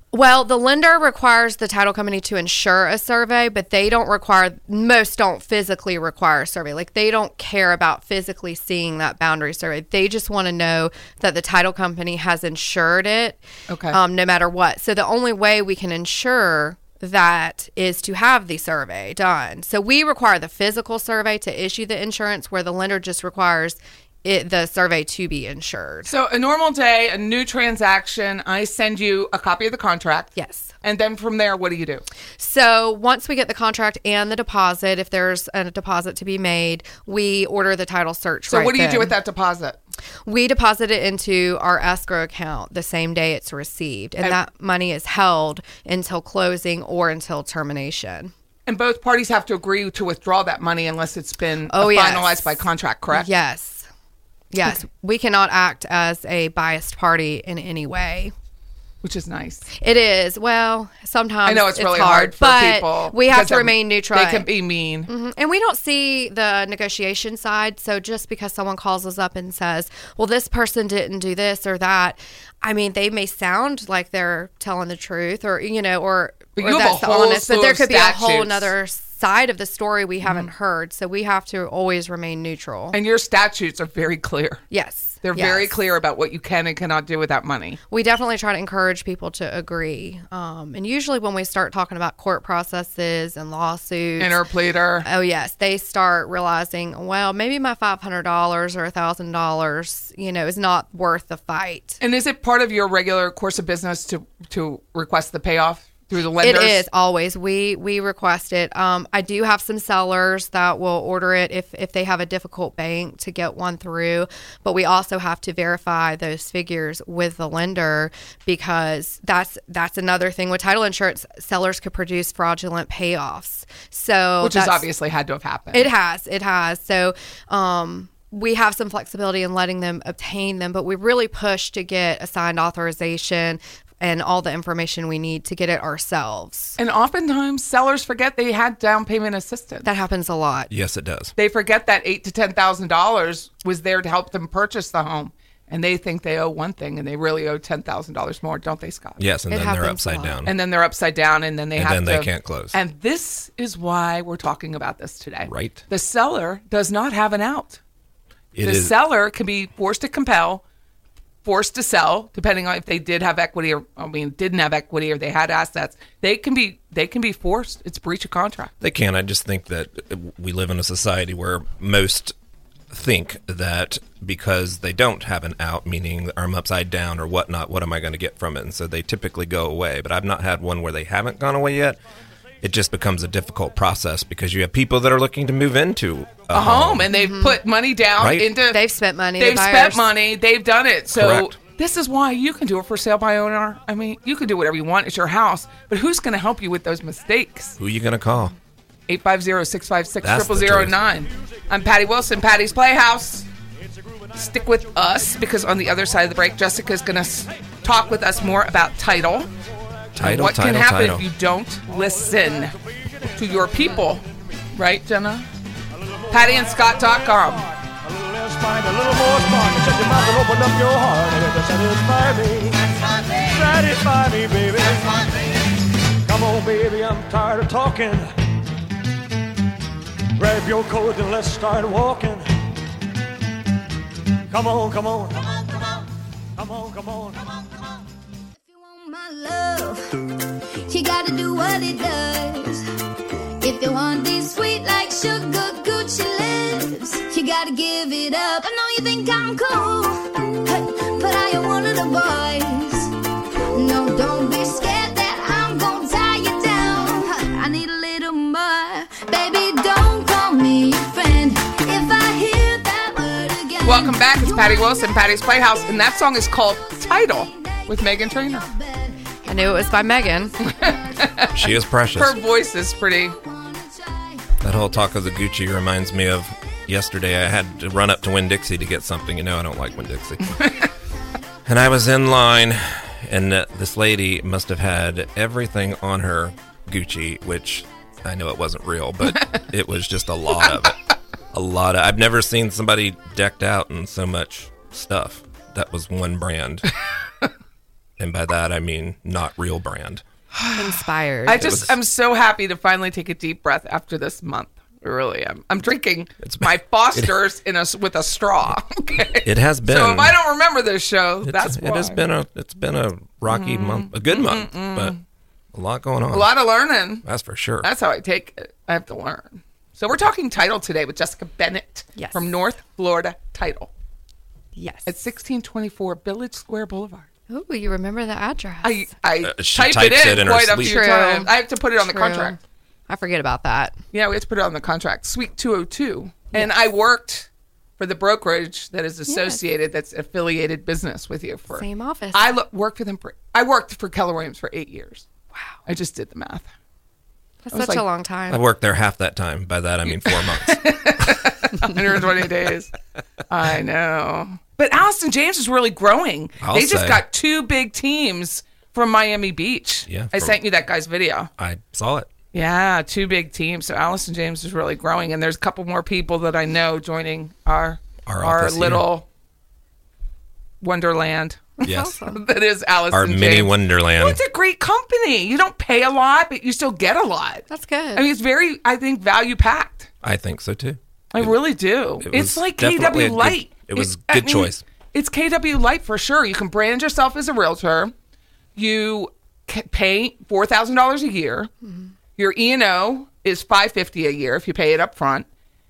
Well, the lender requires the title company to insure a survey, but they don't require, most don't physically require a survey. Like they don't care about physically seeing that boundary survey. They just want to know that the title company has insured it Okay. um, no matter what. So the only way we can insure that is to have the survey done. So we require the physical survey to issue the insurance, where the lender just requires it, the survey to be insured. So a normal day, a new transaction, I send you a copy of the contract. Yes. And then from there, what do you do? So once we get the contract and the deposit, if there's a deposit to be made, we order the title search. So right what do you then. do with that deposit? We deposit it into our escrow account the same day it's received, and that money is held until closing or until termination. And both parties have to agree to withdraw that money unless it's been Oh, uh, yes. finalized by contract, correct? Yes. Yes. We cannot act as a biased party in any way. Which is nice. It is. Well, sometimes I know it's, really hard, Um, hard, for but people. We have because to they're- remain neutral. Mm-hmm. They can be mean. Mm, And we don't see the negotiation side. So just because someone calls us up and says, well, this person didn't do this or that, I mean, they may sound like they're telling the truth or, you know, or, But or you have a that's the whole honest, slew but there of could be a whole statutes. Mm-hmm. nother side of the story we haven't heard. So we have to always remain neutral. And your statutes are very clear. yes. They're very yes. clear about what you can and cannot do with that money. we definitely try to encourage people to agree. Um, and usually when we start talking about court processes and lawsuits, Interpleader. oh yes, they start realizing, well, maybe my five hundred dollars or thousand dollars, you know, is not worth the fight. And is it part of your regular course of business to to request the payoff through the lenders? It is always we we request it. Um, I do have some sellers that will order it if if they have a difficult bank to get one through, but we also have to verify those figures with the lender because that's that's another thing with title insurance. Sellers could produce fraudulent payoffs, so which has Oh, that's- obviously had to have happened. it has. It has. So, um, we have some flexibility in letting them obtain them, but we really push to get a signed authorization and all the information we need to get it ourselves. and oftentimes sellers forget they had down payment assistance. That happens a lot. Yes, it does. they forget that eight to ten thousand dollars was there to help them purchase the home, and they think they owe one thing, and they really owe ten thousand dollars more, don't they, Scott? Yes, and It then they're happens a upside lot. down. And then they're upside down, and then they And have then they to- can't close. And this is why we're talking about this today. Right. The seller does not have an out. It the is- seller can be forced to compel, forced to sell, depending on if they did have equity or I mean didn't have equity or they had assets. They can be they can be forced. It's breach of contract. They can. I just think that we live in a society where most think that because they don't have an out, meaning I'm upside down or whatnot, what am I going to get from it? And so they typically go away. But I've not had one where they haven't gone away yet. It just becomes a difficult process because you have people that are looking to move into a, A home, and they've put money down Oh. Mm-hmm. Right. into They've spent money. the they've buyers. spent money. They've done it. So Correct. this is why you can do it for sale by owner. I mean, you can do whatever you want. It's your house, but who's going to help you with those mistakes? Who are you going to call? 850-656-0009. I'm Patty Wilson, Patty's Playhouse. Stick with us because on the other side of the break, Jessica's going to talk with us more about title. Title, what title, can happen title. if you don't listen to your people? Right, Jenna? Patty and Scott.com. A little less spine, a little more spark. Shut your mouth and open up your heart. And it'll satisfy me. Satisfy me, baby. Come on, baby, I'm tired of talking. Grab your coat and let's start walking. Come on, come on. Come on, come on. Come on, come on. If you want my love, you gotta do what it does. If you want these sweet like sugar Gucci lips, you gotta give it up. I know you think I'm cool, but, but I am one of the boys. No, don't be scared that I'm gonna tie you down. I need a little more, baby. Don't call me your friend if I hear that word again. Welcome back. It's you Patty are Wilson, not Patty's Playhouse, and that song is called Title with Megan Trainor. bad. I knew it was by Megan. She is precious. Her voice is pretty. Wanna try. That whole talk of the Gucci reminds me of yesterday. I had to run up to Winn Dixie to get something. You know, I don't like Winn Dixie. and I was in line, and uh, this lady must have had everything on her Gucci, which I know it wasn't real, but it was just a lot of it. a lot of. I've never seen somebody decked out in so much stuff. That was one brand, and by that I mean not real brand. Inspired. I just I'm so happy to finally take a deep breath after this month. I really am. I'm drinking my Foster's in a s with a straw. Okay. It has been. so if I don't remember this show, it's- that's why. Mm-hmm. it has been a it's been a rocky month, a good month, but a lot going on. a lot of learning. That's for sure. That's how I take it. I have to learn. So we're talking title today with Jessica Bennett Yes. from North Florida Title yes. at 1624 Village Square Boulevard. Oh, you remember the address? I, I Uh, she type it types in, it in her quite a sleep. few True. times. I have to put it on the True. contract. I forget about that. Yeah, we have to put it on the contract. Suite 202. And I worked for the brokerage that is associated, that's affiliated business with you for. Same office. I lo- worked for them for, I worked for Keller Williams for eight years. Wow. I just did the math. That's was such a like- long I time. worked there half that time. By that I mean four months. 120 days. I know. But Allison James is really growing. I'll they just say. got two big teams from Miami Beach. Yeah, I from- sent you that guy's video. I saw it. Yeah, two big teams. So Allison James is really growing, and there's a couple more people that I know joining our Our our, office, yeah. little wonderland Yes, that is Allison our James. mini Wonderland. Well, it's a great company. You don't pay a lot, but you still get a lot. That's good. I mean, it's very, I think, value packed. I think so too. I really do. it was It's like definitely KW a good- Light. it was I good choice. It's KW Light for sure. You can brand yourself as a realtor. You ca- pay four thousand dollars a year. Your E and O is five fifty a year if you pay it up front.